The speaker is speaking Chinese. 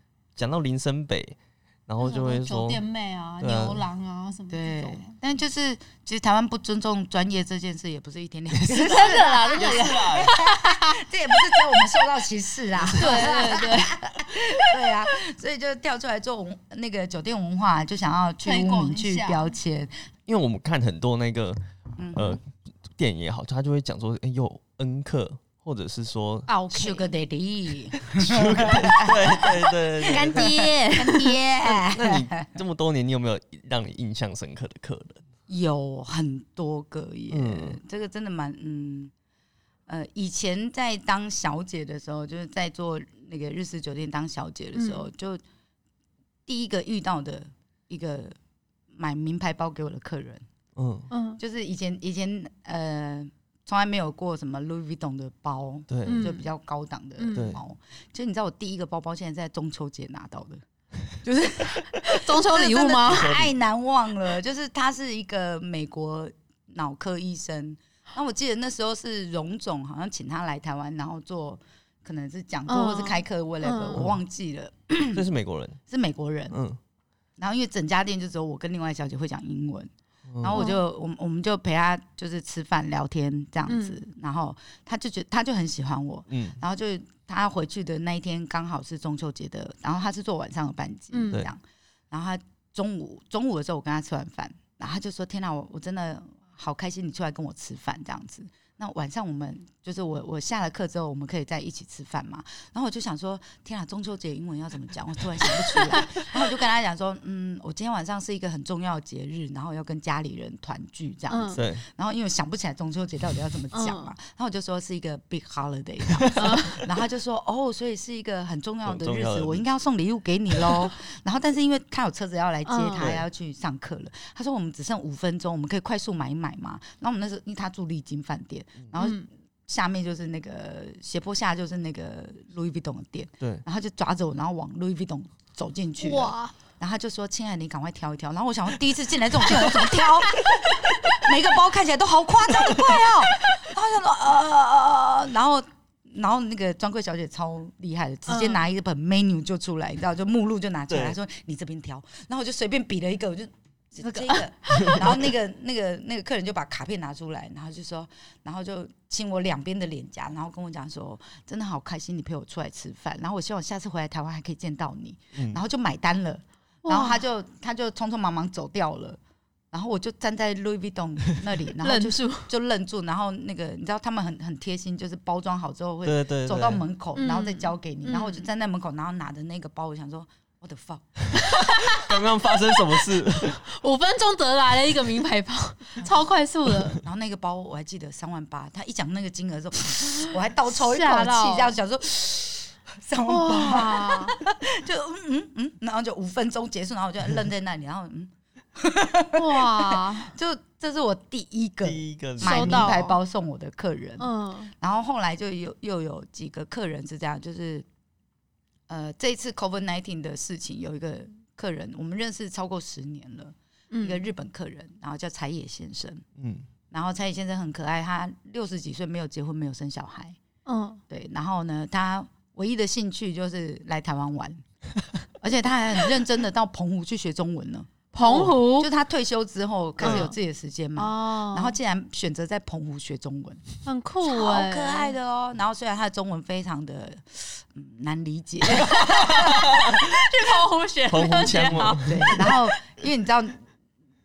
讲到林森北，然后就会酒说店妹啊、对啊牛郎啊什么这对种，，但就是其实台湾不尊重专业这件事也不是一天两天，真的啦，这个也 这也不是只有我们受到歧视 啊，对对对， 对啊，所以就跳出来做文那个酒店文化，就想要去推污广名、一去下标签，因为我们看很多那个嗯呃电影也好，他就会讲说，哎、有恩客，或者是说 o k Sugar Daddy， Sugar- 对对对对干爹，干爹，那你这么多年，你有没有让你印象深刻的客人？ 有很多个耶，嗯这个真的蛮嗯。呃，以前在当小姐的时候，就是在做那个日式酒店当小姐的时候，就第一个遇到的一个买名牌包给我的客人，嗯，嗯，就是以前以前呃从来没有过什么 Louis Vuitton 的包，对，嗯就比较高档的嗯对包。就你知道我第一个包包现在在中秋节拿到的，就是中秋礼物吗？太难忘了。就是他是一个美国脑科医生，那我记得那时候是荣总好像请他来台湾，然后做可能是讲座嗯或是开课 w h a 嗯我忘记了，这是美国人，是美国人。嗯，然后因为整家店就只有我跟另外一小姐会讲英文，嗯然后我就哦我们我们就陪他就是吃饭聊天这样子，嗯然后他就觉他就很喜欢我，嗯，然后就他回去的那一天刚好是中秋节的，然后他是做晚上的班级嗯这样，然后他中午中午的时候我跟他吃完饭，然后他就说：“天哪，我我真的好开心你出来跟我吃饭这样子。”那晚上我们就是我我下了课之后，我们可以在一起吃饭嘛？然后我就想说，天啊，中秋节英文要怎么讲？我突然想不出来。然后我就跟他讲说，嗯，我今天晚上是一个很重要的节日，然后要跟家里人团聚这样子。嗯对，然后因为我想不起来中秋节到底要怎么讲嘛，然后我就说是一个 big holiday 这样子，然后他就说哦，所以是一个很重要的很重日要的子，日我应该要送礼物给你 喽。然后但是因为他有车子要来接嗯他，对要去上课了，他说我们只剩五分钟，我们可以快速买一买嘛。然后我们那时候因为他住丽晶饭店，然后嗯下面就是那个斜坡下就是那个 Louis Vuitton 的店，对然后他就抓着我，然后往 Louis Vuitton 走进去了，哇，然后他就说：“亲爱的，你赶快挑一挑。”然后我想，说，第一次进来这种店，我怎么挑？ 每个包看起来都好夸张的贵哦。然后我想说，呃，然后然后那个专柜小姐超厉害的，直接嗯拿一本 menu 就出来，你知道，就目录就拿出来，对她说：“你这边挑。”然后我就随便比了一个，我就。这个，然后那个那个那个客人就把卡片拿出来，然后就说，然后就亲我两边的脸颊，然后跟我讲说，真的好开心你陪我出来吃饭，然后我希望下次回来台湾还可以见到你，嗯然后就买单了。然后他就他就匆匆忙忙走掉了。然后我就站在 Louis Vuitton 那里，然后愣就住，就愣住，然后那个你知道他们很很贴心，就是包装好之后会对对，走到门口，嗯然后再交给你。嗯然后我就站在门口，然后拿着那个包，我想说我的 fuck，刚刚发生什么 事？五分钟得来了一个名 牌包，超快速的，然后那个包我还记得三万八，他一讲那个金额之后，我还倒抽一口吓气，到哦这样想说三万八，哇，就嗯嗯嗯，然后就五分钟结束，然后我就愣在那里，然后嗯，哇，就这是我第一个第一个是买收名到哦牌包送我的客人，嗯然后后来就有又有几个客人是这样，就是呃，这一次 COVID nineteen 的事情，有一个客人我们认识超过十年了，一个嗯，日本客人，然后叫柴野先生，嗯，然后柴野先生很可爱，他六十几岁没有结婚，没有生小孩，嗯，对，然后呢，他唯一的兴趣就是来台湾玩，而且他还很认真的到澎湖去学中文呢，澎湖就他退休之后开始有自己的时间嘛。嗯哦，然后竟然选择在澎湖学中文，很酷好哎，可爱的哦。然后虽然他的中文非常的嗯难理解， 澎湖学澎湖腔嘛，对，然后因为你知道